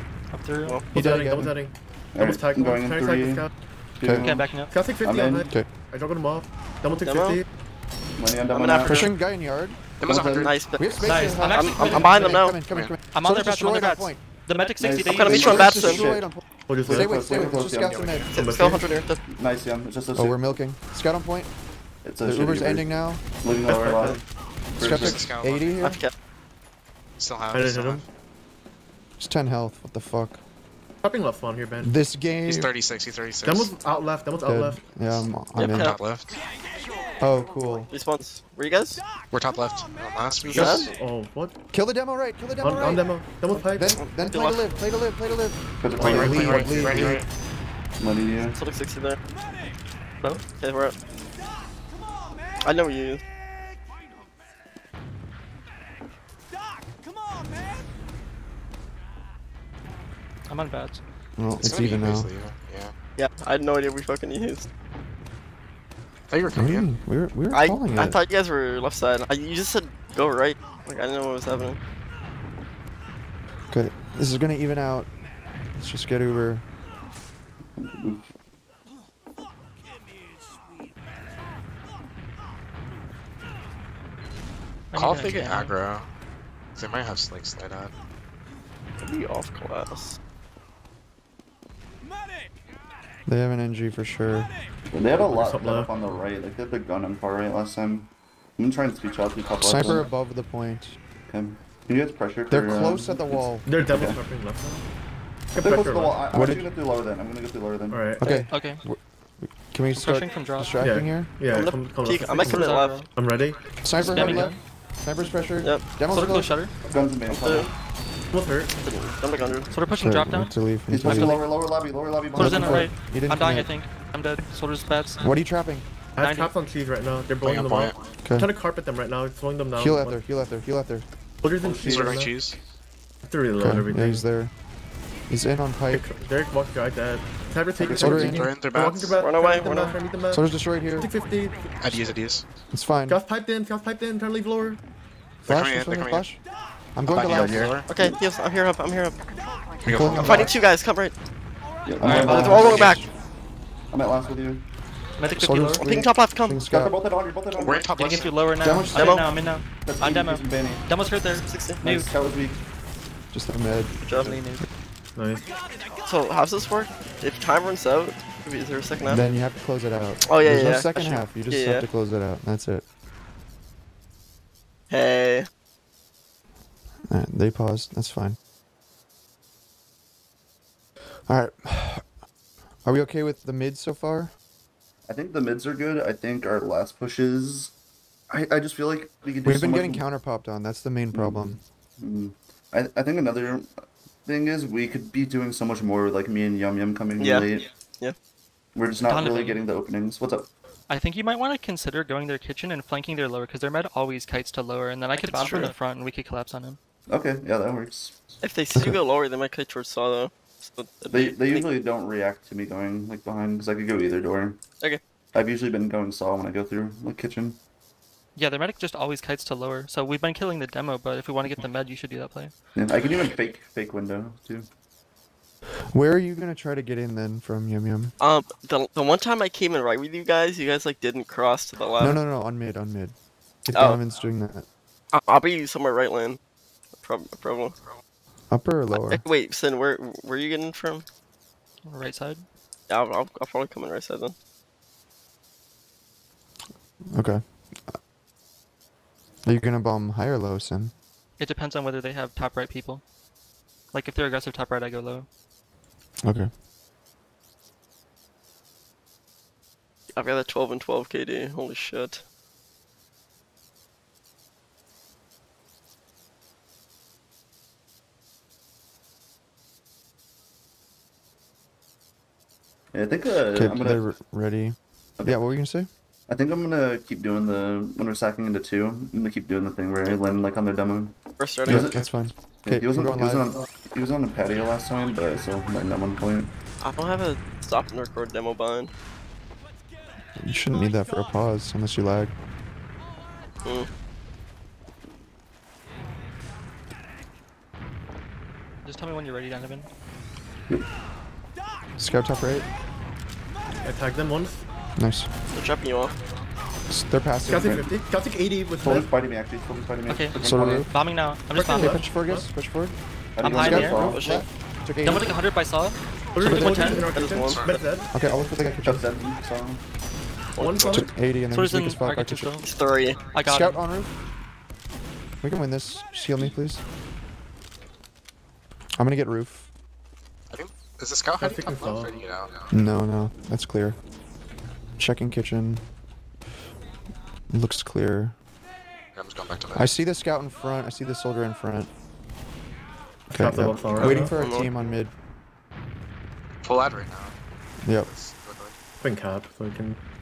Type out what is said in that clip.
Up through. Well, He Double died double again. tatting. Double Alright, tag, I'm going in trying to tag the three, Okay. Okay, I'm backing up. Scout take 50 I'm on in. Okay. I juggled him off. Double took Demo? 50. Money on demo I'm in now. Pushing guy in yard. Demo's Well 100. Nice. We have space. Nice. Uh, I'm Come actually- I'm- I'm behind them now. Come in, come in, come in. I'm on their Soldier's bats. I'm on their bats. point. The medic 60. Nice. They I'm gonna meet you on Soldier's bats soon. destroyed on point. We'll just Stay live. with, stay with. Just yeah. scouts in mid. I'm Let's go with 100 here. Nice, yeah. Just Oh, we're milking. Scout on point. It's a The Uber's bird. ending now. Living lower alive. Scout Just 80 here. Left cap. Still have. I didn't still hit him. have. It's 10 health. What the fuck? Popping left one here, Ben. This game. He's 36. He's 36. Demo's out left. Demo's out left. Yeah, I'm, I'm Yep, in. yep. Top left. Oh, cool. Response. Where you guys? We're top left. Oh, on last. We Yes. just. Oh, what? Kill the demo right. Kill the demo On, right. on demo. Demo's pipe. Then, then Kill play to live. Play to live. Play to live. Put the Right, plane right, lead, right, lead, right, lead. right. Money, yeah. Soldier 60 there. No? Okay, we're up. I know you. Come on, man. I'm on bats. Well, it's gonna even now. Yeah. Yeah, I had no idea we fucking used. Oh, I thought you were coming in. We were, we were I calling I it. thought you guys were left side. I, you just said go right. Like I didn't know what was happening. Okay, this is gonna even out. Let's just get Uber. I Call if they get aggro. They might have Slink Slide on. Be off class. Medic. They have an NG for sure. They had a lot Something set left. up on the right. Like they had the gun on far right last time. I'm gonna try and speech out to top left. Sniper one. above the point. Okay. Can you guys pressure? They're for, uh, close at the wall. They're Demo's Okay. sniping left now. They're close to the wall. I, I'm What did- gonna go through lower then. I'm gonna go through lower then. Alright. Okay, Okay. can we start Pushing from drop. distracting Yeah. here? Yeah, I'm come, come peek. left. I'm actually Soldier's left. aggro. I'm ready. Sniper Spamming head left. Sniper's pressure. Yep. Demo's close. close shutter. Guns in main. Two. Almost hurt. Jump like under. Soldier pushing drop down. To leave. He's pushing lower, lower lobby, lower lobby. Soldier's in the the right. I'm dying, I think. I'm dead. Soldier's bats. What are you trapping? I have 90. traps on trees right now. They're blowing them up. point. I'm trying to carpet them right now. Slowing them down. Heal Ether. Heal Ether. Heal Ether. Soldier's in Oh, cheese. cheese. He's right running Have to reload Okay, everything. yeah, he's there. He's in on pipe. Derek walking guy dead. Cyber taking Soldier in. They're in, they're They're walking bats. Run away, to meet them run away. trying to meet them back. Soldier's destroyed here. 50 50. Ideas, ideas. It's fine. Scout's piped in. Scout's piped in. Trying to leave lower. Flash, coming in, they're coming flash. I'm going to Ideas, left. lower. Okay, yes, I'm here up. I'm here up. We go Pulling for them Fighting two guys. Come right. Yeah, I'm, Alright, at well, last. They're all going back. I'm at last with you. Medic 50 Soldiers lower. I'm picking top left. Come. Ping they're both at on, you're both at on. We're in top Getting left. into lower now. Demo- I'm demo. in now. I'm in now. That's I'm demo. Demo's hurt there. 60. Nice, Scout was weak. Just a med. Good job. Really. Nice. So how's this work? If time runs out, is there a second half? Then you have to close it out. Oh, yeah, There's yeah, no yeah. second half. You just Yeah, have yeah. to close it out. That's it. Hey. Alright, they paused. That's fine. Alright. Are we okay with the mids so far? I think the mids are good. I think our last pushes. I, I just feel like we could do We've so been getting m- counter popped on. That's the main problem. Mm. I, I think another thing is we could be doing so much more with like me and Yum Yum coming in Yeah. late. Yeah. We're just not Donovan. really getting the openings. What's up? I think you might want to consider going their kitchen and flanking their lower because their med always kites to lower, and then I could That's bounce from the front and we could collapse on him. Okay, yeah, that works. If they see you go lower, they might kite towards saw though. So They they usually don't react to me going like behind because I could go either door. Okay. I've usually been going saw when I go through the kitchen. Yeah, the medic just always kites to lower, so we've been killing the demo, but if we want to get the med, you should do that play. Yeah, I can even fake fake window too. Where are you gonna try to get in then from Yum Yum? Um, the the one time I came in right with you guys, you guys like didn't cross to the left. No, no, no, on mid, on mid. If Oh. Donovan's doing that. I- I'll be somewhere right lane. Prob- problem. Upper or lower? Wait, Sin, where where are you getting from? Right side. Yeah, I'll, I'll, I'll probably come in right side then. Okay. Are you gonna bomb high or low, Sin? It depends on whether they have top right people. Like if they're aggressive top right, I go low. Okay. I've got a 12 and 12 KD. Holy shit. Yeah, I think uh, Okay, I'm gonna they're ready. Okay. Yeah, what were you gonna say? I think I'm gonna keep doing the when we're sacking into two. I'm gonna keep doing the thing where I land like on their demo. We're starting. Yeah, it- that's fine. Yeah, Okay, he wasn't. He was on. He was on the patio last time, but I still landed at one point. I don't have a stop and record demo bind. You shouldn't need that for a pause unless you lag. Mm. Just tell me when you're ready, Donovan. Scout top right. I tagged them once. Nice. Oh. They're dropping you off. They're passive. Scout's Okay, like 50. Scout's like 80 with Fully's med. fighting me actually. Fully's fighting me. Okay. Took one So corner. do- Bombing now. I'm just Working bombing. left. push forward, guys. Push forward. How do I'm you high guys there. fall? Pushing. Took eight. Demo took 100 by saw. Soldier Soldier took ten. 110 in our That is kitchen. one. Med's dead. Okay, I'll look for the guy Just kitchen. dead. So One soldier. Took 80 and then Soldier's just weak in as fuck. Our architect kitchen. three. I got Scout him. on roof. We can win this. Just heal me, please. I'm gonna get roof. I think is the scout hiding taking top left fall. or do you know? No, no, that's clear. Checking kitchen. Looks clear. I'm just going back to I see the scout in front. I see the soldier in front. Okay, yep. above right Waiting now. for our team on mid. Full ad right now. Yep. Let's go ahead. Bring cap so we can